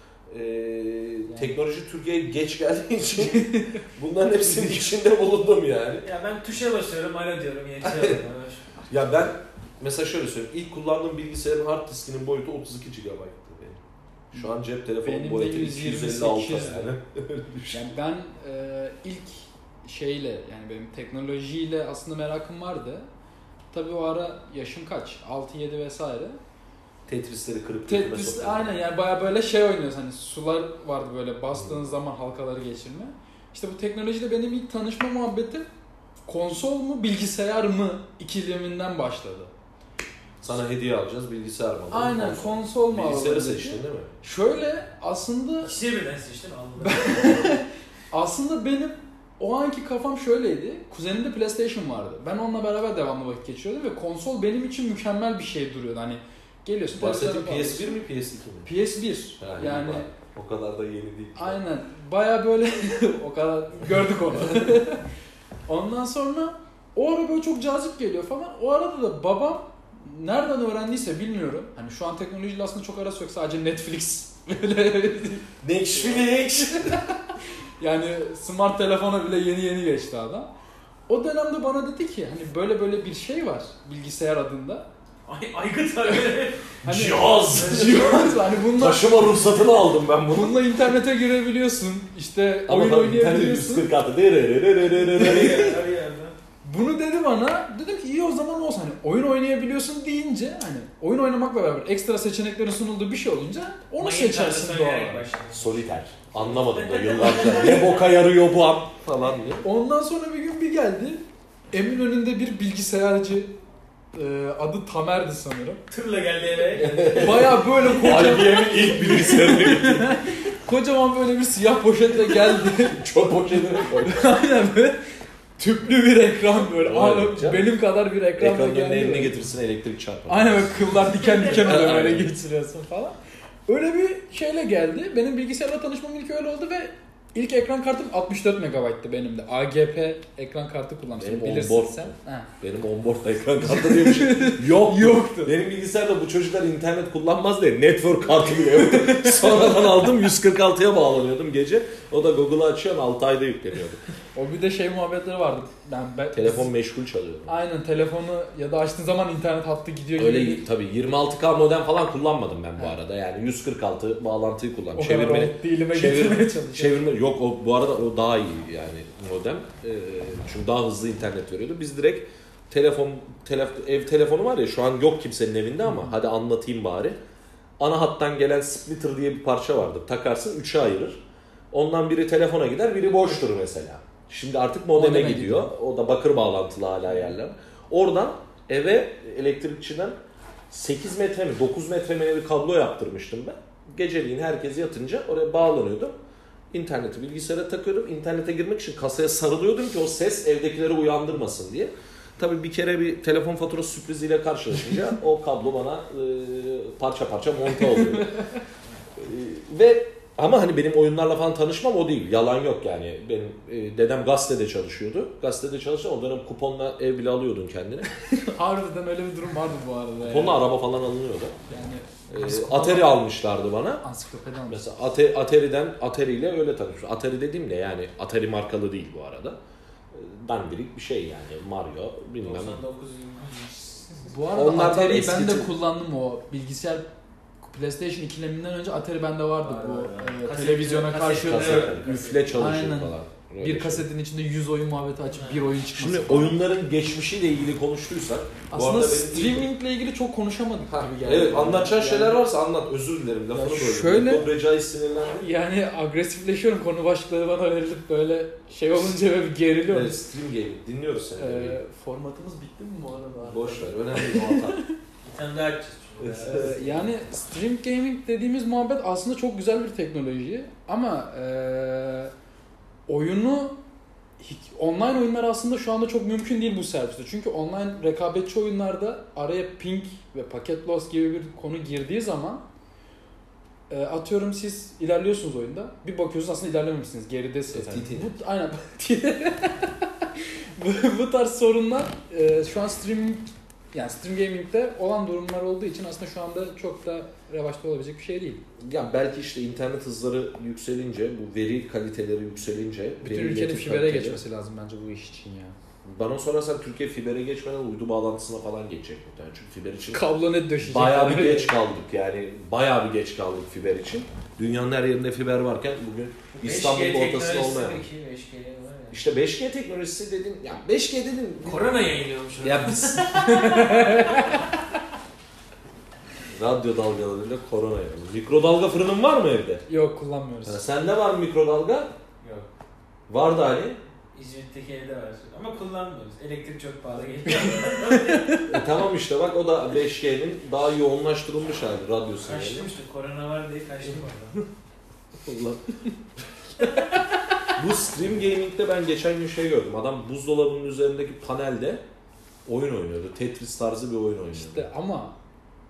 e, teknoloji Türkiye'ye geç geldiği için bunların hepsinin içinde bulundum yani. Ya ben tuşa basıyorum, alo diyorum, geçiyorum. Ya ben mesela şöyle söyleyeyim. ilk kullandığım bilgisayarın hard diskinin boyutu 32 GB'tı benim. Şu an cep telefonu Benim de boyutu 128 256 'di. yani. Yani ben e, ilk şeyle yani benim teknolojiyle aslında merakım vardı. Tabii o ara yaşım kaç? 6-7 vesaire. Tetrisleri kırıp Tetris aynen yani baya böyle şey oynuyoruz hani sular vardı böyle bastığın zaman halkaları geçirme. İşte bu teknolojide benim ilk tanışma muhabbeti konsol mu bilgisayar mı ikileminden başladı. Sana hediye alacağız bilgisayar mı? Aynen Konsol. konsol mu Bilgisayarı alalım dedi. seçtin değil mi? Şöyle aslında İkisini birden seçtim, aldım. aslında benim o anki kafam şöyleydi. Kuzenimde PlayStation vardı. Ben onunla beraber devamlı vakit geçiriyordum ve konsol benim için mükemmel bir şey duruyordu. Hani geliyorsun Bahsettiğin televizyona PS1 mi PS2 mi? bağlıyorsun. PS1. Ha, yani bak. O kadar da yeni değil. aynen baya böyle o kadar gördük onu. Ondan sonra o ara böyle çok cazip geliyor falan. O arada da babam nereden öğrendiyse bilmiyorum. Hani şu an teknolojiyle aslında çok arası yok. Sadece Netflix böyle Netflix. Yani smart telefona bile yeni yeni geçti adam. O dönemde bana dedi ki hani böyle böyle bir şey var bilgisayar adında. Ay, aygıt öyle. Hani Cihaz. Cihaz hani bununla Taşıma ruhsatını aldım ben bunu. bununla internete girebiliyorsun. işte Ama oyun tabii internet oynayabiliyorsun. 146. Bunu dedi bana. Dedim ki iyi o zaman olsun. Hani oyun oynayabiliyorsun deyince hani oyun oynamakla beraber ekstra seçeneklerin sunulduğu bir şey olunca onu Mayın seçersin doğal olarak. Soliter. Anlamadım da yıllarca. ne boka yarıyor bu an falan diye. Ondan sonra bir gün bir geldi. Eminönü'nde bir bilgisayarcı e, adı Tamer'di sanırım. Tırla geldi eve. Baya böyle kocaman, IBM'in ilk bilgisayarını kocaman böyle bir siyah poşetle geldi. Çöp poşetine koydum. Aynen böyle tüplü bir ekran böyle. Öyle Aa, benim kadar bir ekranla Ekranın böyle. getirsin elektrik çarpar. Aynen böyle kıllar diken diken oluyor böyle geçiriyorsun falan. Öyle bir şeyle geldi. Benim bilgisayarla tanışmam ilk öyle oldu ve ilk ekran kartım 64 MB'tı benim de. AGP ekran kartı kullanmıştım. Benim Bilirsin onboard. sen. Ha. Benim onboard ekran kartı diye bir şey yoktu. Yoktu. Benim bilgisayarda bu çocuklar internet kullanmaz diye network kartı bile yoktu. Sonradan aldım 146'ya bağlanıyordum gece. O da Google'ı açıyorsun 6 ayda yükleniyordu. O bir de şey muhabbetleri vardı. Ben, ben Telefon meşgul çalıyordu. Aynen telefonu ya da açtığın zaman internet hattı gidiyor. Öyle geliyor. tabii 26K modem falan kullanmadım ben bu arada. Yani 146 bağlantıyı kullandım. O kadar Çevirmeni olup dilime çevir-. Çevirme yok o bu arada o daha iyi yani modem. Ee, çünkü daha hızlı internet veriyordu. Biz direkt telefon telef, ev telefonu var ya şu an yok kimsenin evinde ama hadi anlatayım bari. Ana hattan gelen splitter diye bir parça vardır. Takarsın üçe ayırır. Ondan biri telefona gider, biri boştur mesela. Şimdi artık modeme, Modeme gidiyor. O da bakır bağlantılı hala yerler. Oradan eve elektrikçiden 8 metre mi 9 metre mi bir kablo yaptırmıştım ben. Geceliğin herkes yatınca oraya bağlanıyordum. İnterneti bilgisayara takıyordum. İnternete girmek için kasaya sarılıyordum ki o ses evdekileri uyandırmasın diye. Tabii bir kere bir telefon faturası sürpriziyle karşılaşınca o kablo bana e, parça parça monte oluyor. ve ama hani benim oyunlarla falan tanışmam o değil. Yalan yok yani. Benim e, dedem gazetede çalışıyordu. Gazetede çalışan o dönem kuponla ev bile alıyordun kendine. Harbiden öyle bir durum vardı bu arada. Kuponla yani. araba falan alınıyordu. Yani E, Atari almışlardı bana. ansiklopedi almış. Mesela Ate- Atari'den Atari ile öyle tanışmış. Atari dediğim de yani Atari markalı değil bu arada. E, Dandirik bir şey yani. Mario bilmem. 99 Bu arada Onlardan Atari'yi ben de kullandım o bilgisayar PlayStation 2'leminden önce Atari bende vardı Var, bu e, Kaset- televizyona kaset- karşı kaset- Kaset, üfle çalışır Aynen. falan. Öyle bir şey. kasetin içinde 100 oyun muhabbeti açıp bir oyun çıkması. Şimdi oyunların geçmişiyle ilgili konuştuysak Aslında arada benim streamingle ilgili çok konuşamadık Ha, gibi geldi. evet anlatacağın Yani- şeyler varsa anlat. Özür dilerim lafını Ya böldüm. şöyle- Laptop Recai sinirlendi. Yani agresifleşiyorum konu başlığı bana verilip böyle şey olunca böyle bir geriliyorum. Evet, stream gaming. Dinliyoruz seni. Ee, formatımız bitti mi bu arada? Boş ver. Önemli değil. Bir tane daha. Ee, yani stream gaming dediğimiz muhabbet aslında çok güzel bir teknoloji ama ee, oyunu online oyunlar aslında şu anda çok mümkün değil bu serviste. Çünkü online rekabetçi oyunlarda araya ping ve paket loss gibi bir konu girdiği zaman e, atıyorum siz ilerliyorsunuz oyunda. Bir bakıyorsunuz aslında ilerlememişsiniz. Geridesiniz. FTT. bu, aynen. bu, bu tarz sorunlar e, şu an streaming yani stream gaming'de olan durumlar olduğu için aslında şu anda çok da revaçta olabilecek bir şey değil. Ya belki işte internet hızları yükselince, bu veri kaliteleri yükselince, Bütün ülkenin fibere kaliteleri- geçmesi lazım bence bu iş için ya. Bana sorarsan Türkiye fibere geçmeden uydu bağlantısına falan geçecek muhtemelen. Çünkü fiber için Kablo net döşeyecek. bayağı bir geç kaldık yani. Bayağı bir geç kaldık fiber için. Dünyanın her yerinde fiber varken bugün İstanbul'un ortasında olmayan. 5G var ya. İşte 5G teknolojisi dedin. Ya 5G dedin. Korona yayınlıyormuş. Ya biz... Radyo dalgalarıyla korona yani. Mikrodalga fırının var mı evde? Yok kullanmıyoruz. Ha, sende var mı mikrodalga? Yok. Vardı hani. İzmit'teki evde var. Ama kullanmıyoruz. Elektrik çok pahalı geliyor. E, tamam işte bak o da 5G'nin daha yoğunlaştırılmış hali radyo sinyali. kaçtım işte. Korona var diye kaçtım oradan. Allah. Bu stream gaming'de ben geçen gün şey gördüm. Adam buzdolabının üzerindeki panelde oyun oynuyordu. Tetris tarzı bir oyun oynuyordu. İşte ama